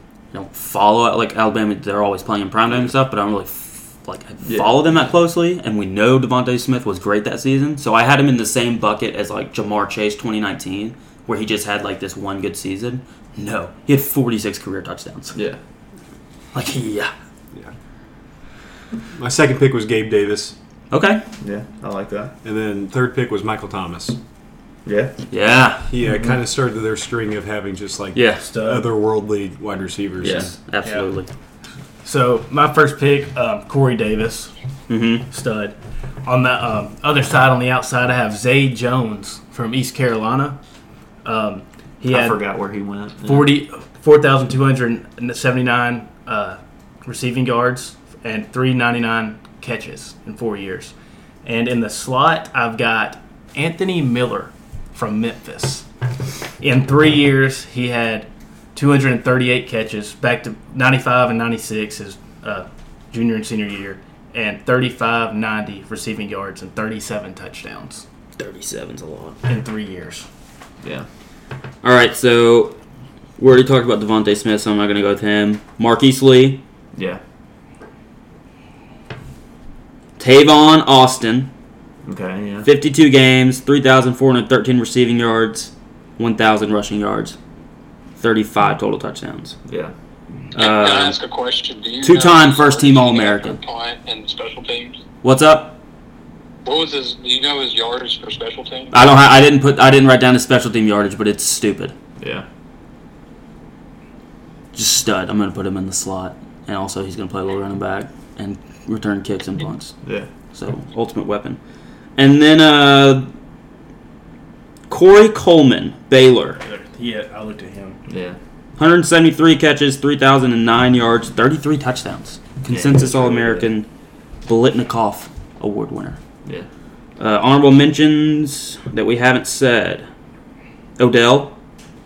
you know follow like Alabama they're always playing in primetime and stuff, but I don't really f- like Yeah. follow them that closely. And we know Devonte Smith was great that season, so I had him in the same bucket as like Jamar Chase 2019, where he just had like this one good season. No, he had 46 career touchdowns. Yeah. Like yeah, My second pick was Gabe Davis, okay, Yeah, I like that. and then third pick was Michael Thomas. Yeah. yeah, He uh, kind of started their string of having just like yeah, otherworldly wide receivers. Yes. absolutely. So my first pick, um, Corey Davis, Mm-hmm. stud. On the um, other side, on the outside, I have Zay Jones from East Carolina. Um, he I had forgot where he went. 40 4,279 uh, receiving yards and 399 catches in four years. And in the slot, I've got Anthony Miller from Memphis. In three years, he had 238 catches, back to 95 and 96 his uh, junior and senior year, and 35, 90 receiving yards and 37 touchdowns 37's a lot. in three years. Yeah. All right, so we already talked about Devonte Smith, so I'm not going to go with him. Marquise Lee, Yeah. Tavon Austin, Okay, yeah. 52 games, 3,413 receiving yards, 1,000 rushing yards, 35 total touchdowns. Yeah. Can I Uh, ask a question? Do you two-time know- first-team All-American. Punt and special teams. what's up? What was his? Do you know his yards for special teams? I don't. Ha- I didn't put. I didn't write down his special team yardage, but it's stupid. Yeah. Just stud. I'm going to put him in the slot, and also he's going to play a little running back and return kicks and punts. Yeah. So ultimate weapon. And then uh Corey Coleman, Baylor. Yeah, I looked at him. Yeah. 173 catches, 3,009 yards, 33 touchdowns. Consensus All American, Bolitnikov Award winner. Yeah. Uh, honorable mentions that we haven't said Odell,